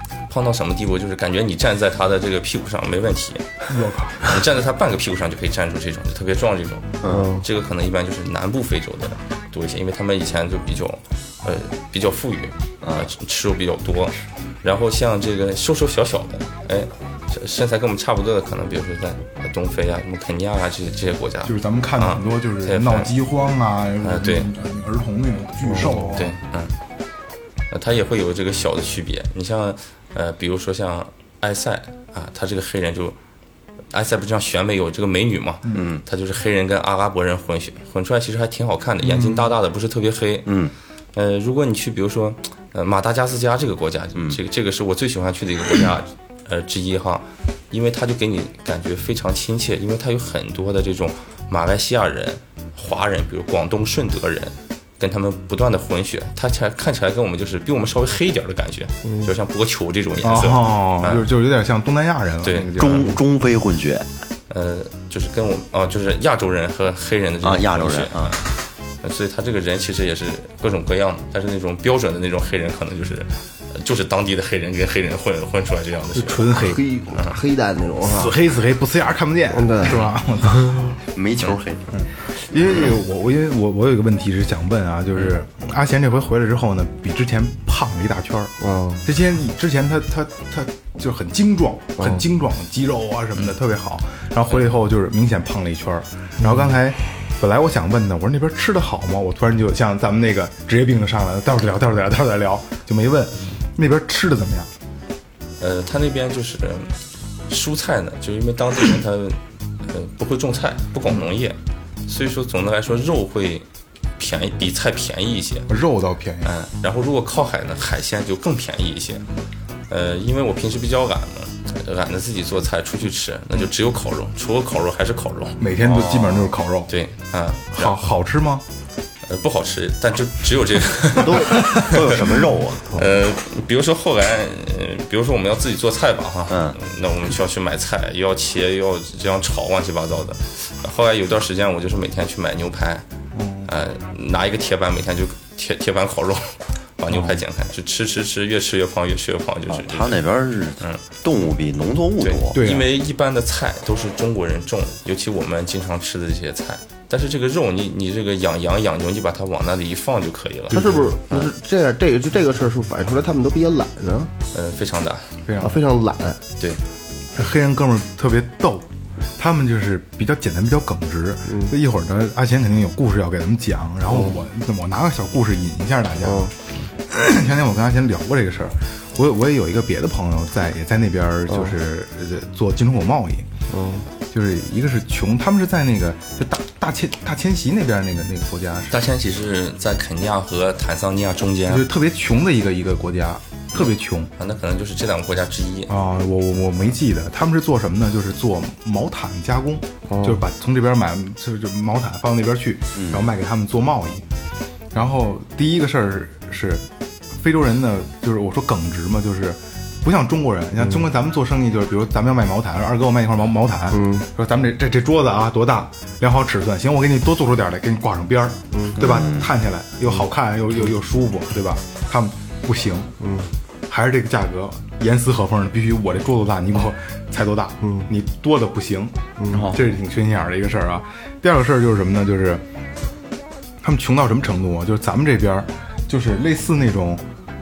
胖到什么地步？就是感觉你站在他的这个屁股上没问题，我靠，你站在他半个屁股上就可以站住这种，就特别壮这种。嗯，这个可能一般就是南部非洲的多一些，因为他们以前就比较，呃，比较富裕，啊、嗯吃吃肉比较多。然后像这个瘦瘦小小的，哎，身身材跟我们差不多的，可能比如说在呃东非啊、什么肯尼亚啊这些这些国家，就是咱们看的很多就是对闹饥荒啊，哎对儿童那种巨兽，啊对，，嗯，呃，它也会有这个小的区别。你像，呃，比如说像埃塞啊，他这个黑人就，埃塞不是像选美有这个美女嘛，嗯，他就是黑人跟阿拉伯人混血混出来，其实还挺好看的，眼睛大大的，不是特别黑，嗯，呃，如果你去比如说，呃，马达加斯加这个国家，这个这个是我最喜欢去的一个国家，呃之一哈，因为它就给你感觉非常亲切，因为它有很多的这种马来西亚人、华人，比如广东顺德人，跟他们不断的混血，他才看起来跟我们就是比我们稍微黑一点的感觉，就像波球这种颜色，哦，嗯就是就是有点像东南亚人了，对那个地方中中非混血呃，就是跟我们啊，就是亚洲人和黑人的这种啊，亚洲混人血啊，呃所以他这个人其实也是各种各样的，但是那种标准的那种黑人可能就是。呃就是当地的黑人跟黑人混混出来这样 的血，纯黑，黑黑蛋那种啊死，黑死黑，不呲牙看不见，对是吧？我操！煤球黑，因为我我因为我我有一个问题是想问啊，就是阿贤这回回来之后呢，比之前胖了一大圈儿。嗯，之前之前他他他就是很精壮，很精壮，肌肉啊什么的特别好。然后回来以后就是明显胖了一圈儿。然后刚才本来我想问的，我说那边吃的好吗？我突然就像咱们那个职业病就上来了，待会儿再聊，待会儿再聊，待会儿再聊，就没问那边吃的怎么样。呃，他那边就是呃蔬菜呢，就因为当地人他呃不会种菜，不搞农业，所以说总的来说肉会便宜，比菜便宜一些。肉倒便宜，嗯，然后如果靠海呢，海鲜就更便宜一些。呃，因为我平时比较懒嘛，懒得自己做菜出去吃，那就只有烤肉，除了烤肉还是烤肉。每天都基本上就是烤肉。，对，啊、好好吃吗？呃，不好吃，但就只有这个。 都都有什么肉啊？ 呃，比如说后来，呃，比如说我们要自己做菜吧，哈，嗯，那我们需要去买菜，又要切，又要这样炒，乱七八糟的。后来有段时间，我就是每天去买牛排，嗯呃，拿一个铁板，每天就铁铁板烤肉，把哦牛排剪开，就吃吃吃，越吃越胖，越吃越胖，就是、嗯他那边是动物比农作物对多，对啊因为一般的菜都是中国人种，尤其我们经常吃的这些菜。但是这个肉你，你这个养羊养牛，你把它往那里一放就可以了他。是不是不是这样？这个就这个事儿是不是反映出来他们都比较懒呢？嗯，非常大，非常啊，非常懒。对。这黑人哥们儿特别逗，他们就是比较简单，比较耿直。所以一会儿呢，阿贤肯定有故事要给他们讲，然后我、我拿个小故事引一下大家。 前天我跟阿贤聊过这个事儿，我有我也有一个别的朋友在也在那边儿，就是、呃做进出口贸易。就是一个是穷，他们是在那个就大大迁大迁徙那边儿那个那个国家是大迁徙是在肯尼亚和坦桑尼亚中间，就是特别穷的一个一个国家，特别穷。啊，那可能就是这两个国家之一。啊、我我我没记得，他们是做什么呢？就是做毛毯加工，就是把从这边买，就是就毛毯放到那边去，然后卖给他们做贸易。然后第一个事儿是，非洲人呢，就是我说耿直嘛，就是不像中国人，你像中国咱们做生意就是，比如咱们要卖毛毯，说二哥我卖一块毛毛毯，说咱们这这这桌子啊多大，量好尺寸，行，我给你多做出点来，给你挂上边儿，对吧？看起来又好看又又又舒服，对吧？他们不行，嗯，还是这个价格。严丝合缝的，必须我这桌子大，你给我裁多大，嗯，你多的不行，嗯，这是挺缺心眼儿的一个事儿啊。第二个事儿就是什么呢？就是他们穷到什么程度啊？就是咱们这边儿，就是类似那种，